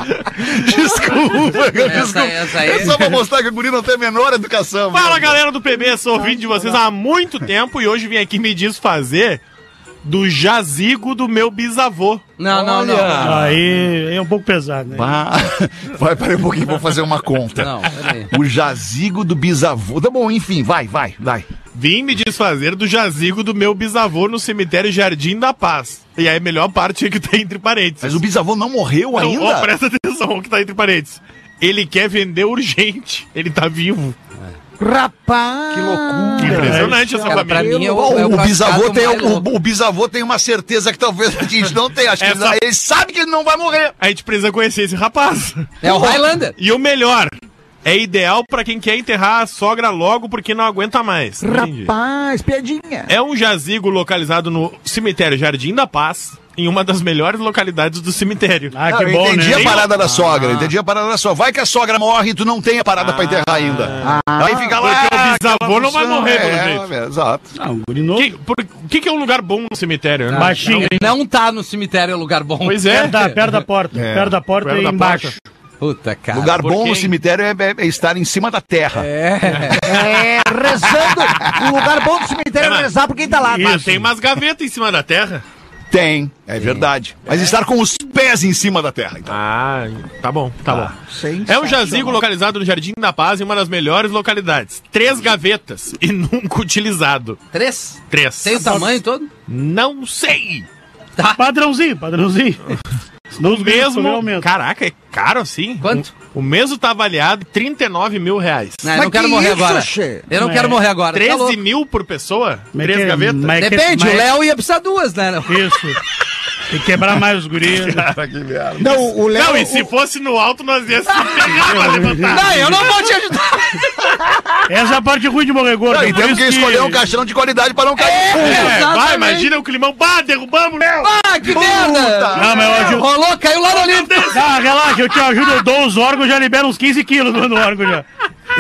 Desculpa, Essa, essa aí. É só pra mostrar que o guri não tem a menor educação. Fala galera do PB, sou ouvinte de vocês há muito tempo e hoje vim aqui me desfazer do jazigo do meu bisavô. Não, não, não. Aí é um pouco pesado, né? Ah, vai, peraí um pouquinho, vou fazer uma conta. Não, peraí. O jazigo do bisavô. Tá bom, enfim, vai, vai, vai. Vim me desfazer do jazigo do meu bisavô no cemitério Jardim da Paz. E aí a melhor parte é que tá entre parênteses. Mas o bisavô não morreu Não, ó, ainda? presta atenção o que tá entre parênteses. Ele quer vender urgente. Ele tá vivo. Rapaz. Que loucura. Impressionante essa Cara, pra família. mim é Ó, o, é o, bisavô cascado tem, mais o, louco. o bisavô tem uma certeza que talvez a gente não tenha. Acho que Essa- ele, ele sabe que ele não vai morrer. A gente precisa conhecer esse rapaz. É o Highlander. E o melhor, é ideal pra quem quer enterrar a sogra logo porque não aguenta mais. Entendi. Rapaz, piadinha. É um jazigo localizado no cemitério Jardim da Paz, em uma das melhores localidades do cemitério. Ah, Não, que eu bom, entendi a né? parada Ah. da sogra, entendi a parada da sogra. Vai que a sogra morre e tu não tem a parada pra enterrar ainda. Aí fica lá. Porque o bisavô não Ah. vai aquela morrer, pelo função. jeito. Ah, É, é, Exato. Não, um guri novo. Que- por- O que, que é um lugar bom no cemitério? né? Baixinho. Não tá no cemitério é lugar bom. Pois é. Perto da, perto da porta. É. Perto da porta Perto e da embaixo. Puta, cara. Lugar por bom no quê? cemitério é, é- é estar em cima da terra. É, rezando. o lugar bom do cemitério é rezar por quem tá Ah, lá. Mas tem umas gavetas em cima da terra. Tem, é verdade. Mas estar com os pés em cima da terra. Então. Ah, tá bom, tá bom. Sem É um jazigo localizado no Jardim da Paz, em uma das melhores localidades. Três gavetas e nunca utilizado. Três? Três. Tem o tamanho todo? Não sei. Padrãozinho, padrãozinho. Não O mesmo. Aumento. Caraca, é caro assim? Quanto? O, o mesmo tá avaliado em 39 mil reais. Não, eu Mas não quero que morrer isso, agora. che? Eu não Mas quero morrer agora. Tá 13 louco. mil por pessoa? Mas Três que- gavetas? mas- Depende, Mas- o Léo ia precisar duas, né? Isso. Tem que quebrar mais os guris. Não, o Léo. Não, e se fosse no alto, nós ia se pegar pra levantar. Não, eu não vou te ajudar. Essa é a parte ruim de morrer gordo. Não, e por temos isso que escolher um caixão de qualidade para não cair. É, vai, Exatamente. imagina o climão. Bah, derrubamos, Léo! Ah, que merda! Não, mas eu ajudo. Rolou, caiu lá no Olímpico. Tá, relaxa, eu te ajudo, eu dou os órgãos, já libera uns 15 quilos no órgão já.